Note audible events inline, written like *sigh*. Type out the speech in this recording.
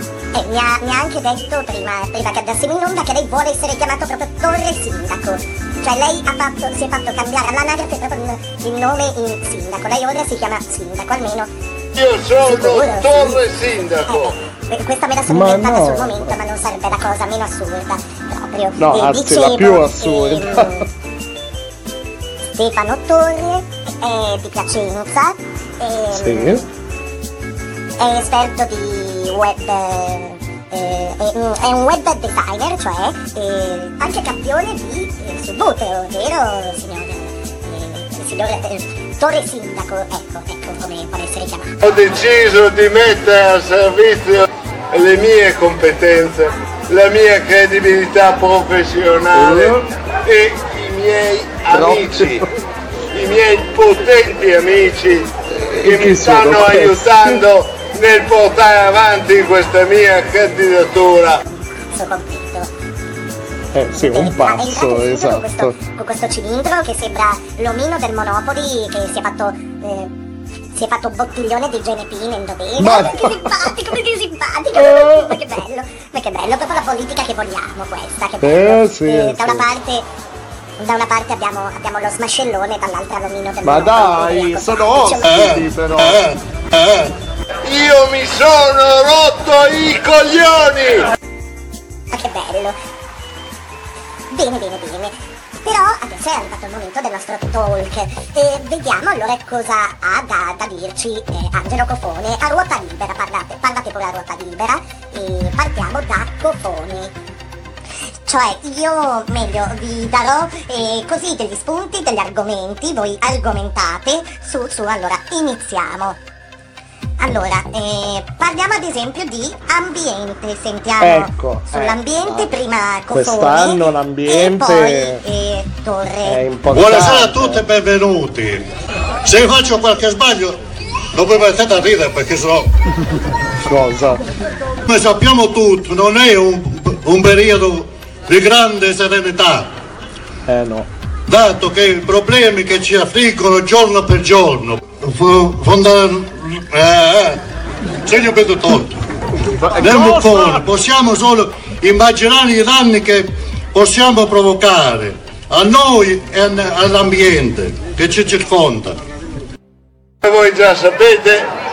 Eh, mi, ha, mi ha anche detto prima, prima che andassimo in onda che lei vuole essere chiamato proprio Torre Sindaco. Cioè lei ha fatto, si è fatto cambiare all'anagrafe proprio il, il nome in sindaco. Lei ora si chiama sindaco, almeno. Io sono Sicuro, sì. Torre Sindaco! Eh, Questa me la sono Ma inventata no. sul momento, ma non sarebbe la cosa meno assurda. Proprio. No, *laughs* Eh, anzi, la più assurda. ehm, Stefano Torre, è di Piacenza, e, Sì. è esperto di web. eh, eh, è, è un web designer, cioè eh, anche campione di eh, subbuteo, vero signor, eh, signor eh, Torre Sindaco? Ecco, ecco come può essere chiamato. Ho deciso di mettere a servizio le mie competenze, la mia credibilità professionale e i miei amici, i miei potenti amici che mi stanno aiutando nel portare avanti questa mia candidatura. Eh sì, un passo, esatto. Con questo cilindro che sembra l'omino del Monopoli che si è fatto. eh, si è fatto un bottiglione di genepine in dovere. Ma- che simpatico, ma che simpatico, ma che bello, ma che bello, proprio la politica che vogliamo questa, che bello. Eh, sì, Eh, da sì. una parte. Da una parte abbiamo, abbiamo lo smascellone, dall'altra l'omino del Ma dai, ecco, sono ospiti però. Io mi sono rotto i coglioni! Ma che bello! Bene, bene, bene. Però adesso è arrivato il momento del nostro talk. E vediamo allora cosa ha da, da dirci eh, Angelo Cofone. A ruota libera, parlate, parlate pure a ruota libera. E partiamo da Cofone. Cioè, io meglio vi darò eh, così degli spunti, degli argomenti, voi argomentate. Su, su, allora, iniziamo. Allora, eh, parliamo ad esempio di ambiente, sentiamo Ecco, sull'ambiente eh. prima Cofone Quest'anno e l'ambiente poi eh, Torre. Buonasera a tutti e benvenuti. Se faccio qualche sbaglio, non vi mettete a ridere perché sennò. *laughs* Cosa? Come sappiamo tutti, non è un, un periodo di grande serenità, Eh no. dato che i problemi che ci affliggono giorno per giorno. Fo- fonda- eh, segno per tolto. Nel mucone possiamo solo immaginare i danni che possiamo provocare a noi e all'ambiente che ci circonda. Come voi già sapete,